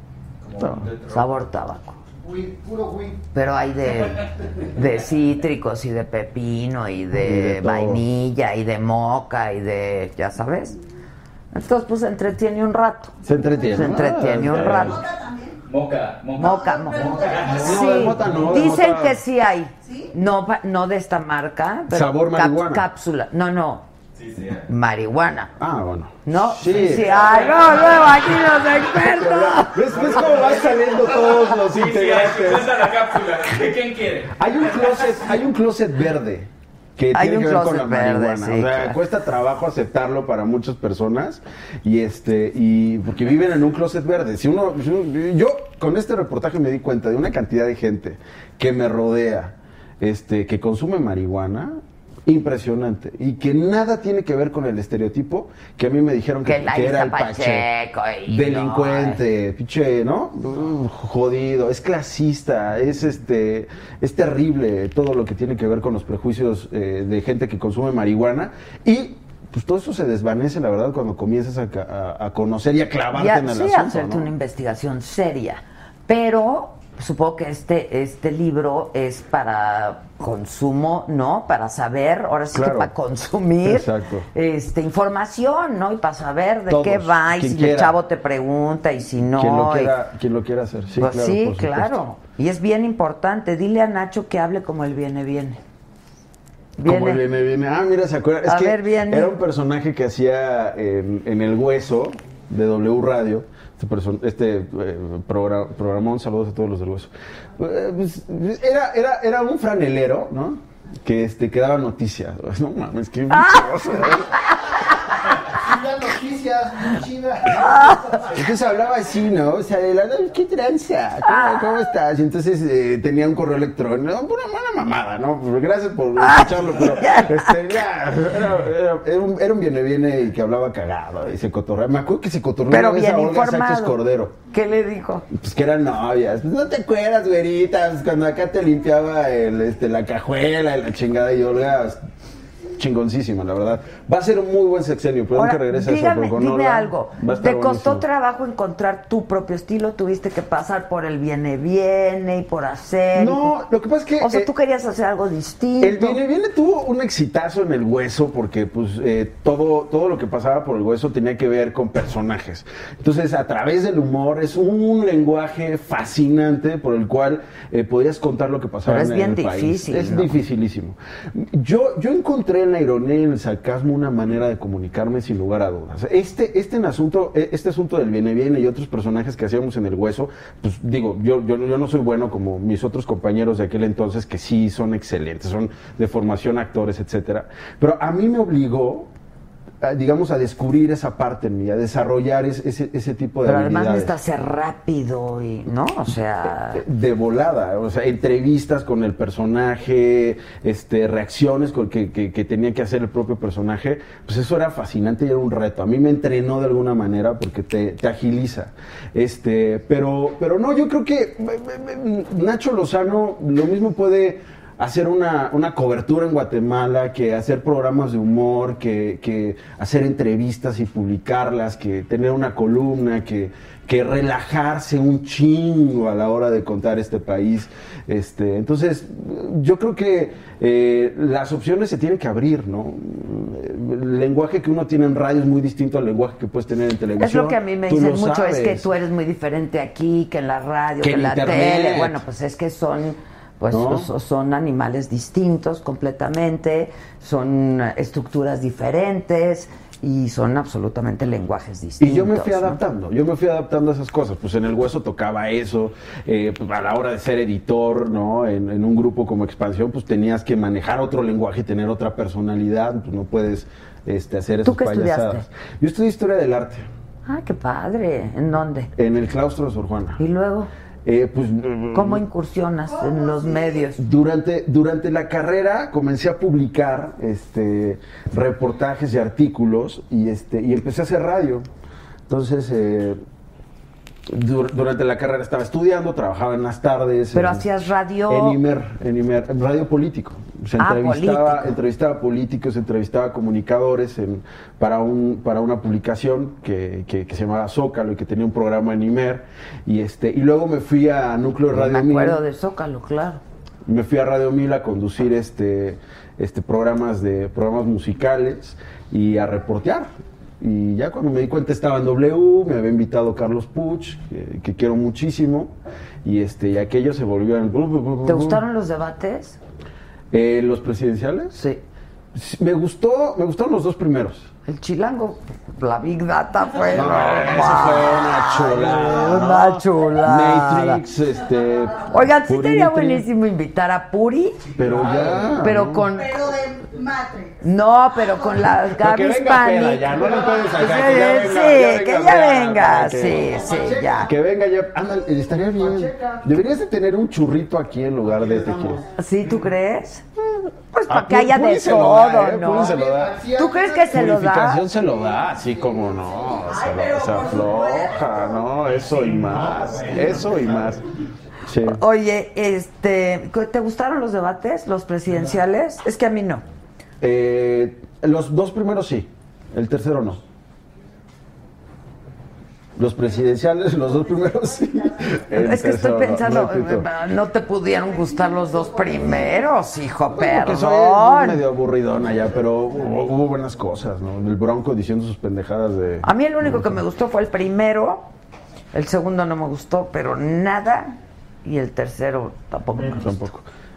Tabaco. Sabor tabaco. Güey, puro güey. Pero hay de, de cítricos y de pepino y Y de, de todo. vainilla y de moca y de, ya sabes. Entonces, pues se entretiene un rato. Se entretiene. Se entretiene Ah, un ok. rato. Moca, moca. Moca, moca. No, de mota no, de Dicen mota- que sí hay. No, pa- no de esta marca. Pero Sabor cap- marihuana. Cápsula. No, no. Marihuana. Ah, bueno. No, Sí. sí ah. hay. ¡Oh, No, luego aquí los expertos. ¿Ves, ves cómo van saliendo todos los Sí, sí, ahí se integrantes? cuenta la cápsula. ¿De quién quiere? Hay un closet, hay un closet verde que Hay tiene un que ver con la closet verde, marihuana. sí, o sea, claro. cuesta trabajo aceptarlo para muchas personas y este y porque viven en un closet verde. Si uno, si uno- yo con este reportaje me di cuenta de una cantidad de gente que me rodea, este, que consume marihuana. Impresionante. Y que nada tiene que ver con el estereotipo que a mí me dijeron que, Que la que era hija el pache. Pacheco y Delincuente, eh, pinche, ¿no? Uh, Jodido, es clasista, es este, es terrible todo lo que tiene que ver con los prejuicios eh, de gente que consume marihuana y pues todo eso se desvanece, la verdad, cuando comienzas a, ca- a- a conocer y a clavarte Ya, en el sí, asunto, hacerte ¿no? una investigación seria. Pero supongo que este, este libro es para consumo, ¿no? Para saber, ahora sí Claro. que para consumir Exacto. este información, ¿no? Y para saber de Todos, qué va, y quien si el quiera. chavo te pregunta, y si no. Quien lo y- quiera, quien lo quiera hacer, sí, Pues claro. sí, por supuesto. claro. Y es bien importante. Dile a Nacho que hable como él viene, viene. Como el viene, viene. Ah, mira, se acuerda. Es A que ver, viene. Era un personaje que hacía en, en El Hueso de W Radio. Este, perso- este eh, progra- programón, saludos a todos los del Hueso. Eh, pues, Era, era, era un franelero, ¿no? Que, este, que daba noticias. No mames, qué Ah. ¿eh? pinche cosa. Sigan noticias, muy chidas. Entonces hablaba así, ¿no? O sea, de la, ¿qué tranza? Ah. ¿Cómo, cómo estás? Y entonces eh, tenía un correo electrónico. Una mala mamada, ¿no? Pues, Gracias por Ah, escucharlo, pero este, ya, era, era- era un, era un viene viene y que hablaba cagado y se cotorreaba. Me acuerdo que se cotorreaba Pero una vez bien a Olga informado. Sánchez Cordero. ¿Qué le dijo? Pues que eran novias. Pues, no te acuerdas, güerita. Pues, cuando acá te limpiaba el, este, la cajuela y la chingada y Olga. pues, Chingoncísima, la verdad. Va a ser un muy buen sexenio. Perdón Ahora, que regrese eso, dígame, pero con dime Olga algo. va a estar ¿Te costó buenísimo. trabajo encontrar tu propio estilo? ¿Tuviste que pasar por el viene, viene y por hacer? y No, por- lo que pasa es que. O sea, eh, tú querías hacer algo distinto. El viene viene tuvo un exitazo en el hueso porque pues eh, todo todo lo que pasaba por el hueso tenía que ver con personajes. Entonces a través del humor es un lenguaje fascinante por el cual eh, podías contar lo que pasaba Pero es en bien el difícil, país. Es ¿no? dificilísimo. Yo yo encontré en la ironía y en el sarcasmo una manera de comunicarme sin lugar a dudas. Este este en asunto eh, este asunto del viene viene y otros personajes que hacíamos en el hueso, pues digo yo yo, yo no soy bueno como mis otros compañeros de aquel entonces que sí son excelentes, son de formación actores, etcétera. Pero a mí me obligó a, digamos, a descubrir esa parte en mí, a desarrollar es- ese, ese tipo de Pero además habilidades. Eh, necesitas ser rápido y, ¿no? O sea, de volada, o sea, entrevistas con el personaje, este, reacciones con que, que- que tenía que hacer el propio personaje, pues eso era fascinante y era un reto. A mí me entrenó de alguna manera porque te, te agiliza. Este, pero, pero no, yo creo que eh, Nacho Lozano lo mismo puede hacer una, una cobertura en Guatemala, que hacer programas de humor, que, que hacer entrevistas y publicarlas, que tener una columna, que, que relajarse un chingo a la hora de contar este país. Este, entonces, yo creo que eh, las opciones se tienen que abrir, ¿no? El lenguaje que uno tiene en radio es muy distinto al lenguaje que puedes tener en televisión. es lo que a mí me Tú dicen lo mucho, es que sabes. tú eres muy diferente aquí, que en la radio, Que que en en la internet. tele. Bueno, pues es que son, pues ¿No? so- son animales distintos completamente, son estructuras diferentes y son absolutamente lenguajes distintos. Y yo me fui ¿no? adaptando, yo me fui adaptando a esas cosas. Pues en el hueso tocaba eso, eh, pues a la hora de ser editor, ¿no? En, en un grupo como Expansión, pues tenías que manejar otro lenguaje y tener otra personalidad, pues no puedes este, hacer ¿Tú esas qué payasadas. estudiaste? Yo estudié historia del arte Ah, qué padre. ¿En dónde? en el claustro de Sor Juana. Y luego, Eh, pues, ¿cómo incursionas en los medios? Durante, durante la carrera comencé a publicar este, reportajes y artículos y, este, y empecé a hacer radio. Entonces, eh, dur- durante la carrera estaba estudiando, trabajaba en las tardes. Pero en- hacías radio. En Imer, en Imer, en radio político. Se Ah, entrevistaba, político. entrevistaba a políticos, entrevistaba a comunicadores en- para, un, para una publicación que, que- que se llamaba Zócalo y que tenía un programa en Imer. Y, este, y luego me fui a Núcleo Radio Me Mil. acuerdo de Zócalo, claro. Me fui a Radio Mil a conducir este, este programas de programas musicales y a reportear. Y ya cuando me di cuenta estaba en W, me había invitado Carlos Puch, que, que quiero muchísimo, y este, y aquello se volvió en ¿Te gustaron los debates? Eh, ¿Los presidenciales? Sí. Me gustó, me gustaron los dos primeros. El chilango, la Big Data pues, fue. No, eso fue una chulada. ¿no? Una chulada. Matrix, este. Oigan, sí Puri sería Matrix, buenísimo invitar a Puri. Pero ya. Pero ¿no? con. Pero de matre. No, pero con la Gaby venga Spanik. peda ya, no le pueden sacar, Sí, que ya venga, ya venga peda, para sí, que ya venga. Sí, que- sí, ya. Que venga ya. Ándale, estaría bien. Deberías de tener un churrito aquí en lugar de este tequila. ¿Sí, tú crees? Pues para Ah, que haya de Puri se lo da, todo, ¿eh? ¿no? Puri se lo da. ¿Tú crees que se lo da? Purificación se lo da, así como no. Se, lo, se afloja, ¿no? Eso y más. Eso y más. Sí. Oye, este, ¿te gustaron los debates, los presidenciales? Es que a mí no. Eh, los dos primeros sí, el tercero no. Los presidenciales, los dos primeros sí. El Es que estoy tercero no, pensando, eh, repito. no te pudieron gustar los dos primeros, hijo, Bueno, que soy perdón. medio aburridona ya, pero hubo, hubo buenas cosas, ¿no? El Bronco diciendo sus pendejadas de... A mí el único que me gustó fue el primero, el segundo no me gustó, pero nada, y el tercero tampoco me gustó. Tampoco.